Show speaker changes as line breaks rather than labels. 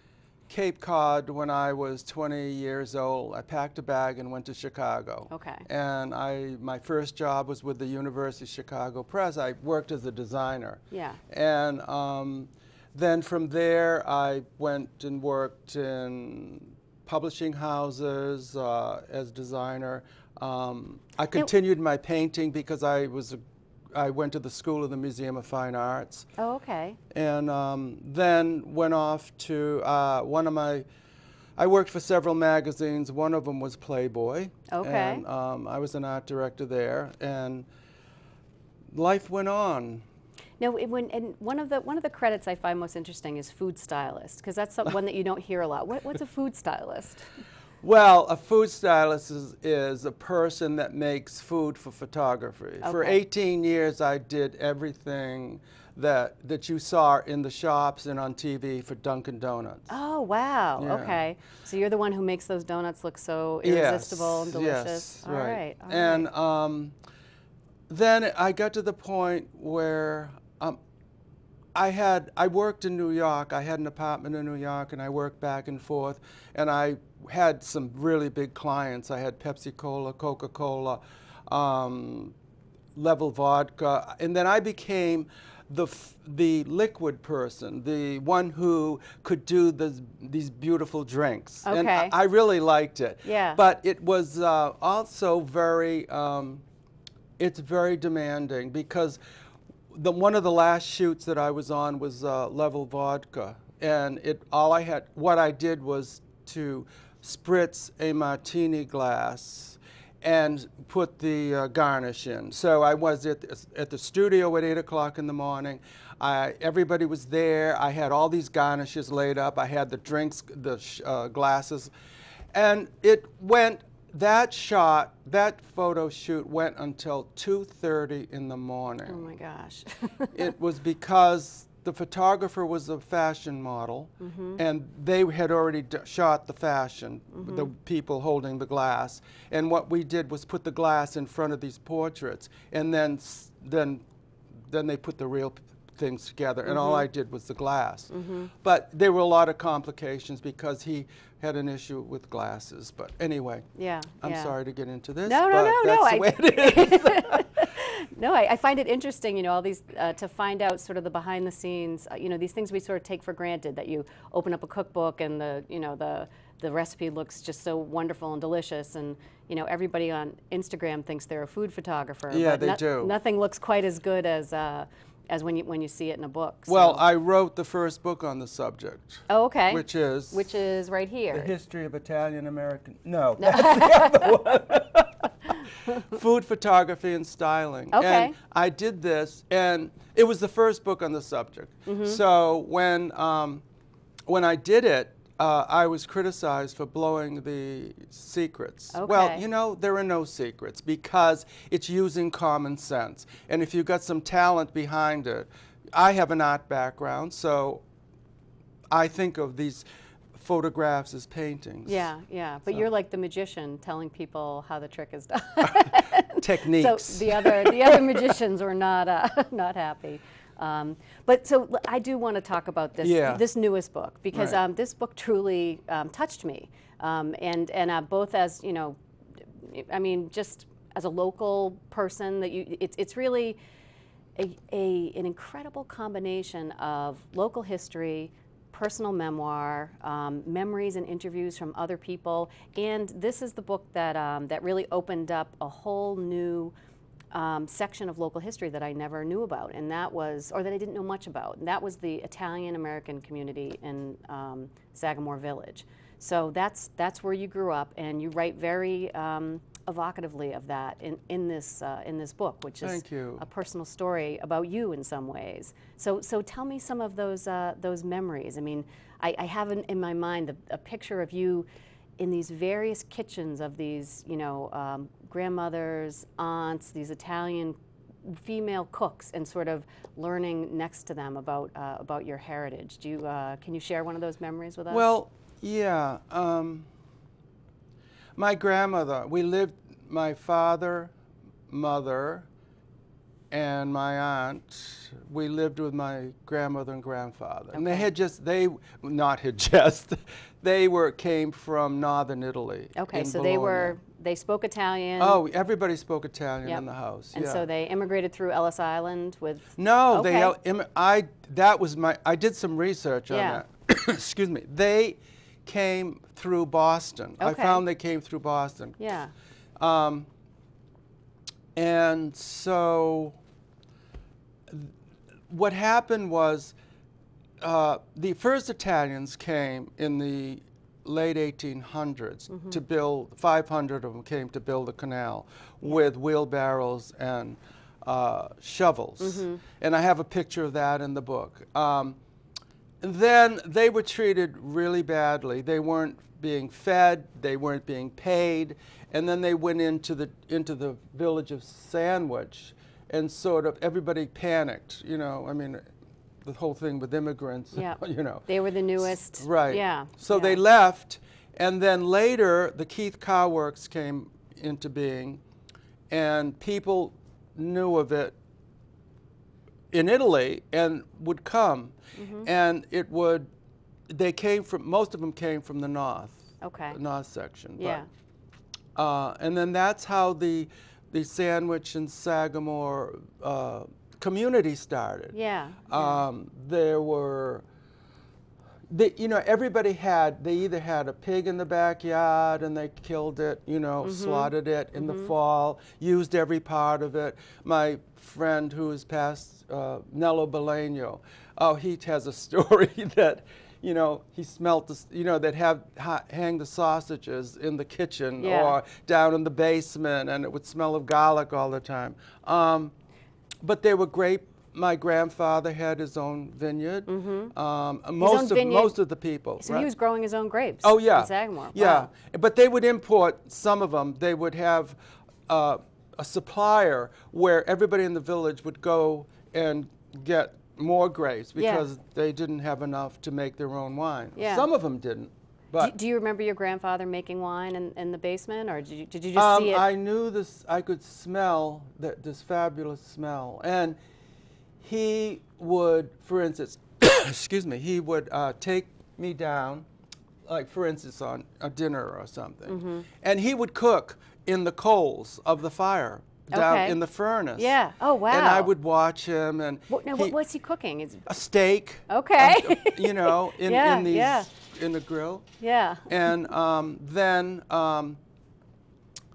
Cape Cod when I was 20 years old. I packed a bag and went to Chicago.
Okay.
And I, my first job was with the University of Chicago Press. I worked as a designer.
Yeah.
And um, then from there, I went and worked in publishing houses uh, as designer. Um, I continued my painting because I was a, I went to the School of the Museum of Fine Arts.
Oh, okay.
And um, then went off to uh, one of my. I worked for several magazines. One of them was Playboy.
Okay.
And um, I was an art director there, and life went on.
Now, when, and one of the one of the credits I find most interesting is food stylist, because that's one that you don't hear a lot. What, what's a food stylist?
Well, a food stylist is, is, a person that makes food for photography. Okay. For 18 years, I did everything that that you saw in the shops and on TV for Dunkin' Donuts.
Oh wow! Yeah. Okay, so you're the one who makes those donuts look so irresistible
yes,
and delicious.
Yes,
all
right.
right all
and
right.
Um, then I got to the point where I had I worked in New York. I had an apartment in New York, and I worked back and forth. And I had some really big clients. I had Pepsi Cola, Coca Cola, um, Level Vodka, and then I became the the liquid person, the one who could do the, these beautiful drinks.
Okay.
And I, I, really liked it.
Yeah.
But it was uh, also very. Um, it's very demanding because the one of the last shoots that I was on was uh, Level Vodka, and it all I had what I did was to spritz a martini glass and put the uh, garnish in. So I was at the, at the studio at 8 o'clock in the morning. I, everybody was there. I had all these garnishes laid up. I had the drinks, the uh, glasses. And it went, that shot, that photo shoot went until 2.30 in the morning.
Oh my gosh.
it was because the photographer was a fashion model, mm -hmm. and they had already shot the fashion, mm -hmm. the people holding the glass. And what we did was put the glass in front of these portraits, and then then then they put the real things together. And mm -hmm. all mm-hmm. I did was the glass.
Mm-hmm.
But there were a lot of complications because he had an issue with glasses. But anyway,
yeah,
I'm
yeah.
sorry to get into this.
No, no, no,
no.
I, no, I, I, find it interesting, you know, all these, uh, to find out sort of the behind the scenes, uh, you know, these things we sort of take for granted, that you open up a cookbook and the, you know, the, the recipe looks just so wonderful and delicious and, you know, everybody on Instagram thinks they're a food photographer.
Yeah, they
no,
do.
Nothing looks quite as good as, uh, as when you, when you see it in a book.
So. Well, I wrote the first book on the subject.
Oh, okay.
Which is?
Which is right here.
The History of Italian American, no, no. that's the other one. food photography and styling.
Okay.
And I did this, and it was the first book on the subject.
Mm -hmm.
So when um, when I did it, uh, I was criticized for blowing the secrets.
Okay.
Well, you know, there are no secrets because it's using common sense. And if you've got some talent behind it, I have an art background, so I think of these photographs as paintings.
Yeah, yeah. But so. you're like the magician telling people how the trick is done.
Techniques.
So the other the other magicians were not uh, not happy. Um, but so I do want to talk about this
yeah.
this newest book because
right.
um, this book truly um, touched me, um, and and uh, both as you know, I mean just as a local person that you it's it's really a, a an incredible combination of local history, personal memoir, um, memories and interviews from other people, and this is the book that um, that really opened up a whole new um, section of local history that I never knew about, and that was, or that I didn't know much about, and that was the Italian American community in um, Sagamore Village. So that's that's where you grew up, and you write very um, evocatively of that in, in this uh, in this book, which is
Thank you.
a personal story about you in some ways. So so tell me some of those uh, those memories. I mean, I, I have in, in my mind the, a picture of you in these various kitchens of these you know um, grandmothers, aunts, these Italian female cooks, and sort of learning next to them about uh, about your heritage. Do you uh, can you share one of those memories with us?
Well, yeah. Um, my grandmother, we lived, my father, mother, and my aunt, we lived with my grandmother and grandfather. And they had just, they, not had just, they were, came from northern Italy.
okay, so they were they spoke Italian.
Oh, everybody spoke Italian
Yep.
in the house.
And
yeah.
so they immigrated through Ellis Island with.
No, they.
Okay.
im- I that was my. I did some research
Yeah.
on that. Excuse me. They came through Boston. I found they came through Boston.
Yeah.
Um, and so what happened was uh, the first Italians came in the late 1800s
Mm-hmm.
to build, 500 of them came to build the canal with wheelbarrows and uh, shovels.
Mm-hmm.
And I have a picture of that in the book. Um, then they were treated really badly. They weren't being fed, they weren't being paid, and then they went into the into the village of Sandwich, and sort of everybody panicked. You know, I mean, the whole thing with immigrants.
Yeah.
you know.
They were the newest.
Right.
Yeah.
So they left, and then later the Keith Car Works came into being, and people knew of it in Italy and would come,
Mm-hmm.
and it would. They came from most of them came from the north,
Okay.
the north section. but-
Yeah.
uh, and then that's how the the Sandwich and Sagamore uh, community started.
Yeah.
Um, there were, they, you know, everybody had, they either had a pig in the backyard and they killed it, you know,
Mm-hmm.
slaughtered it in the fall, used every part of it. My friend who is passed, uh, Nello Bellagno, oh, he has a story that, you know, he smelt, the, you know, they'd have ha- hang the sausages in the kitchen
Yeah.
or down in the basement and it would smell of garlic all the time. Um, but they were great. My grandfather had his own vineyard. Um, most of
vineyard-
most of the people.
So
right?
he was growing his own grapes.
Oh yeah.
In Sagamore.
Yeah,
Wow.
but they would import some of them. They would have uh, a supplier where everybody in the village would go and get more grapes
Yeah.
because they didn't have enough to make their own wine.
Yeah.
Some of them didn't.
Do,
But
do you remember your grandfather making wine in, in the basement, or did you, did you just
um,
see it?
I knew this. I could smell that this fabulous smell, and he would, for instance, excuse me, he would uh, take me down, like for instance on a dinner or something,
Mm-hmm.
and he would cook in the coals of the fire down
Okay.
in the furnace.
Yeah. Oh, wow.
And I would watch him, and
what, now,
he-
what's he cooking? Is
a steak.
Okay.
uh, you know, in,
Yeah,
in these
yeah.
in the grill
yeah.
and um, then um,